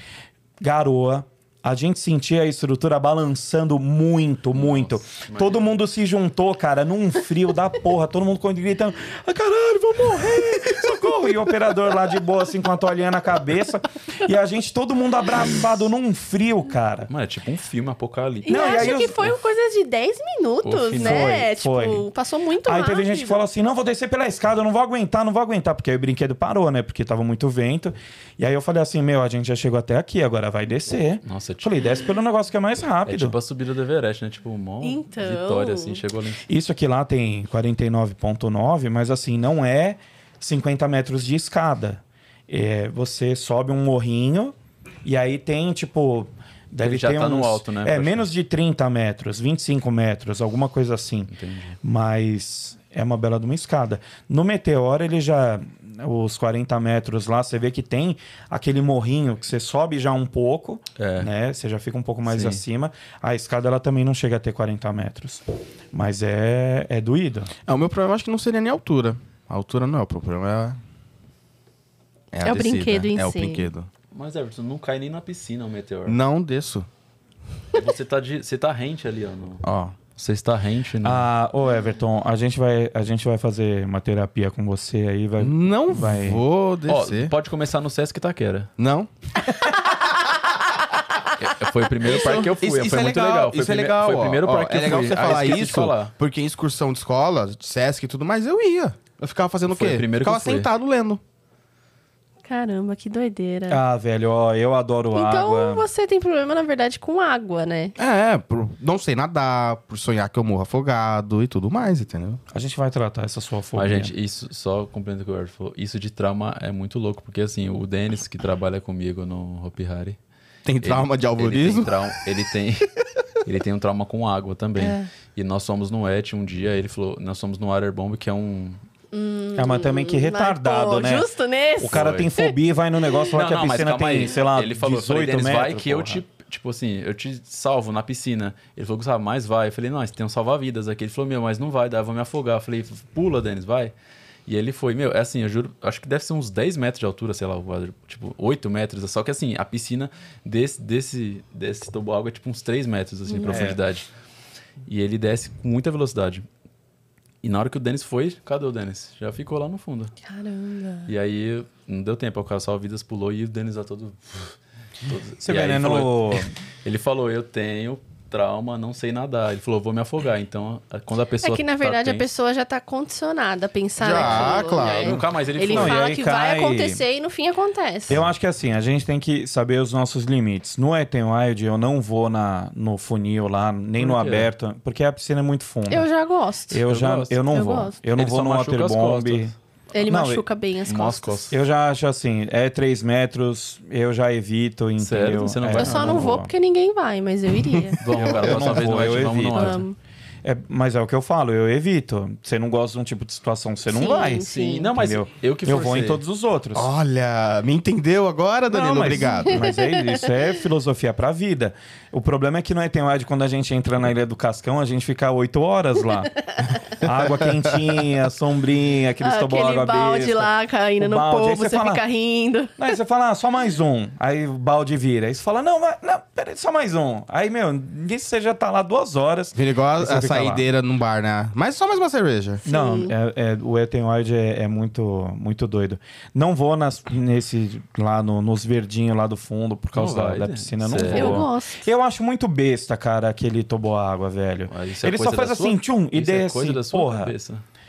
Garoa. A gente sentia a estrutura balançando muito, muito. todo mundo se juntou, cara, num frio da porra. Todo mundo gritando: ah, caralho, vou morrer, socorro. E o operador lá de boa, assim, com a toalhinha na cabeça. E a gente, todo mundo abraçado num frio, cara. Mano, é tipo um filme E apocalipse. Não, e eu acho aí que os- foi coisa de 10 minutos, Foi, né? foi. Tipo, passou muito Aí rápido. teve gente que falou assim: não, vou descer pela escada, eu não vou aguentar, não vou aguentar, porque aí o brinquedo parou, né? Porque tava muito vento. E aí eu falei assim: meu, a gente já chegou até aqui, agora vai descer. Nossa, é tipo, Falei, desce pelo negócio que é mais é rápido. tipo a subida do Everest, né? Tipo, mó Então. vitória, assim, chegou ali. Isso aqui lá tem 49,9, mas assim, não é 50 metros de escada. É, você sobe um morrinho e aí tem, tipo. Deve Ele já ter tá uns, no alto, né, É, pra menos de 30 metros, 25 metros, alguma coisa assim. Entendi. Mas é uma bela de uma escada. No Meteoro, ele já. Os 40 metros lá, você vê que tem aquele morrinho que você sobe já um pouco, É. né? Você já fica um pouco mais Sim. acima. A escada, ela também não chega a ter 40 metros. Mas é, é doído. É, o meu problema acho que não seria nem a altura. A altura não é o problema, é... a É o descida, brinquedo em É o si. brinquedo. Mas, Everton, não cai nem na piscina o Hum. meteoro. Não desço. Você tá, de- você tá rente ali, ó. no- Ó, Você está rente, né? Ah, ô Everton, a gente, vai, a gente vai fazer uma terapia com você aí. Vai... Hum. não Vai. vou Ó, descer. pode começar no Sesc Itaquera. Não. É, Foi o primeiro parque que eu fui. foi muito legal. Foi Isso é o prime- legal. Foi o ó. primeiro Ó, parque É que eu legal fui. você Ah, falar esqueci de isso, falar. porque em excursão de escola, de Sesc e tudo mais, eu ia. Eu ficava fazendo Foi o o quê? primeiro que ficava eu fui. sentado lendo. Caramba, que doideira. Ah, velho, ó, eu adoro então água. você tem problema, na verdade, com água, né? É, por não sei nadar, por sonhar que eu morro afogado e tudo mais, entendeu? A gente vai tratar essa sua fobia. Mas, gente, isso, só complementando o que o Eduardo falou, isso de trauma é muito louco, porque assim, o Denis, que trabalha comigo no Hopi Hari, Tem trauma de alvorismo? Ele tem, trau- ele, tem ele tem um trauma com água também. E nós fomos no ET um dia, ele falou, nós fomos no Arerbomb, que é um... É, mas também que retardado, Mas, pô, né? Hum, Justo nesse. O cara Foi. tem fobia e vai no negócio lá que a piscina tem, sei lá, ele falou, eu 18 falei, Denis, metros. vai que eu porra. te... Tipo assim, eu te salvo na piscina. Ele falou, Gustavo, mas vai. Eu falei, não, você tem um salva-vidas aqui. Ele falou, meu, mas não vai, dá, eu vou me afogar. Eu falei, pula, Denis, vai. E ele foi, meu, é assim, eu juro, acho que deve ser uns 10 metros de altura, sei lá, o quadro, tipo, 8 metros. Só que assim, a piscina desse, desse, desse toboágua é tipo uns 3 metros, assim, de profundidade. E ele desce com muita velocidade. E na hora que o Denis foi, cadê o Denis? Já ficou lá no fundo. Caramba. E aí, não deu tempo. O cara salva-vidas pulou e o Denis lá todo... todo- Você e vê, aí né? ele falou- No... Ele falou, eu tenho trauma, não sei nadar. Ele falou, vou me afogar. Então, a- quando a pessoa É que, na tá verdade, a tensa- pessoa já tá condicionada a pensar Já, naquilo. claro. E aí, né? nunca mais ele, Ele Não, foi. e fala aí que cai- vai acontecer e no fim acontece. Eu acho que assim, a gente tem que saber os nossos limites. No Ethan Wild, eu não vou na, no funil lá, nem no Por quê? aberto, porque a piscina é muito funda. Eu já gosto. Eu Eu já gosto. eu não Eu vou. gosto. Eu não Ele vou só no machuca as waterbomb. costas. Ele Não, machuca bem as Mó as costas. costas. Eu já acho assim, é 3 metros, eu já evito, entendeu? Sério? Você não É, vai? Eu só não vou porque ninguém vai, mas eu iria. Vamos, cara, Eu próxima não vez vou, não é eu vamos no evito. ar. Vamos. É, mas é o que eu falo, eu evito. Você não gosta de um tipo de situação, você não Sim, vai. sim. Sim, não, mas entendeu? eu que Eu vou forcei. em todos os outros. Olha, me entendeu agora, Danilo? Não, mas- Obrigado. Mas é isso, é filosofia pra vida. O problema é que no Etenwide, quando a gente entra na Ilha do Cascão, a gente fica oito horas lá. Água quentinha, sombrinha, aqueles Ah, toboágua Aquele balde besta. lá caindo O no balde, aí povo, você você, fala- fica rindo. Não, Aí você fala, ah, só mais um. Aí o balde vira. Aí você fala, não, vai- não, peraí, só mais um. Aí, meu, nisso você já tá lá duas horas. Vira igual Aí você a fica lá. saideira num bar, né? Mas só mais uma cerveja. Não, é, é, o Etenwide é, é muito, muito doido. Não vou nas, nesse, lá no- nos verdinhos lá do fundo por causa Não da- vai, da, né? piscina. Não Sério? vou. Eu gosto. Eu acho muito besta, cara, aquele toboágua, velho. Ah, isso é Ele só coisa faz da assim, sua- tchum, e isso é desce. coisa da sua porra. cabeça.